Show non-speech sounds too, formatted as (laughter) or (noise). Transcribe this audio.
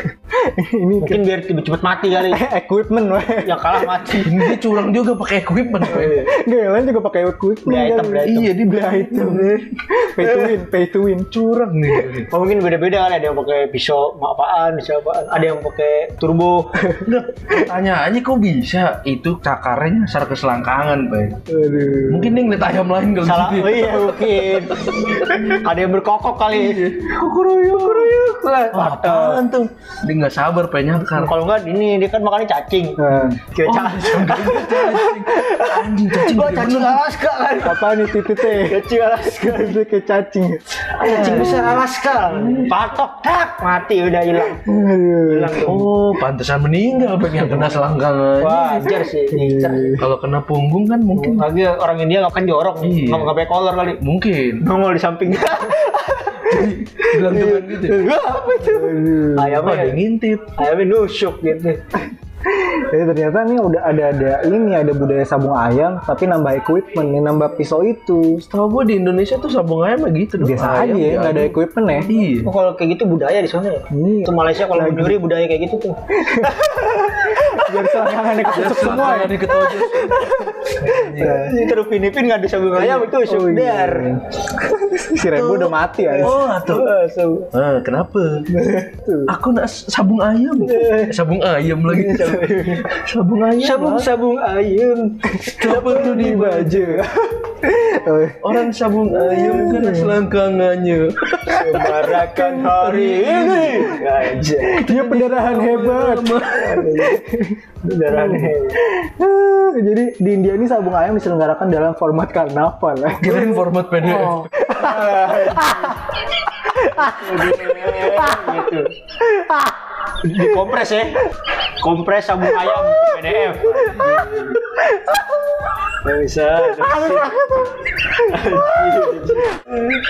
(laughs) ini Mungkin biar cepet mati kali. (laughs) equipment weh. Yang kalah mati. Ini dia curang juga pakai equipment. Nggak, yang lain juga pakai equipment. Beli item, kan. beli item. Iya, dia beli item. (laughs) pay to win, pay to win. curang nih. Oh, mungkin beda-beda kali ada yang pakai pisau apaan, pisau apaan. Ada yang pakai turbo. Tanya aja kok bisa itu cakarnya nyasar ke selangkangan, Pak. Aduh. Mungkin dia ngeliat ayam lain kali Salah. gitu. Oh iya mungkin. ada yang berkokok kali. Kukuruyuk, kukuruyuk. Lah, Wah, apaan tuh? Dia nggak sabar pengen nyakar. Kalau enggak ini dia kan makannya cacing. Nah, Kira cacing. Anjing cacing. Gua cacing. Alaska kan. apa nih titiknya? Cacing Alaska. Dia kayak cacing. Cacing besar Alaska. Patok tak mati udah hilang. Aduh. Hilang. Oh, pantesan meninggal pengen kena selangkangan. Wajar sih. Kalau kena punggung kan mungkin Lagi orang India nggak kan jorok, Iya. nggak nggak pakai collar kali. mungkin Nongol di samping. (laughs) gelantungan gitu. Apa itu? Ayamnya ngintip? ayamnya nusuk gitu. Jadi ternyata nih udah ada ada ini ada budaya sabung ayam tapi nambah equipment nih nambah pisau itu Setahu gua di Indonesia tuh sabung ayam mah gitu dong. biasa aja Ayam ya nggak ada equipment ya. Iya. Oh, kalau kayak gitu budaya di sana ya. Iya. Itu Malaysia kalau menyuri budaya kayak gitu tuh. Biar selangkangannya ketusuk semua ya. Ini ketojos. Terus Filipin nggak ada sabung ayam itu Oh, iya. si Rebo udah mati ya. Oh, (laughs) tuh. Ah, kenapa? Aku nak sabung ayam. Eh, sabung ayam lagi. Sabung ayam. Sabung sabung ayam. Tak perlu dibaca. Orang sabung ayam kena selangkangannya. Semarakan hari ini. Aja. Dia pendarahan hebat. Beneran. Ah, Jadi di India ini sabung ayam diselenggarakan dalam format karnaval. Kirain format PDF. Oh. (laughs) gitu. Dikompres ya. Kompres sabung ayam PDF. Nggak bisa.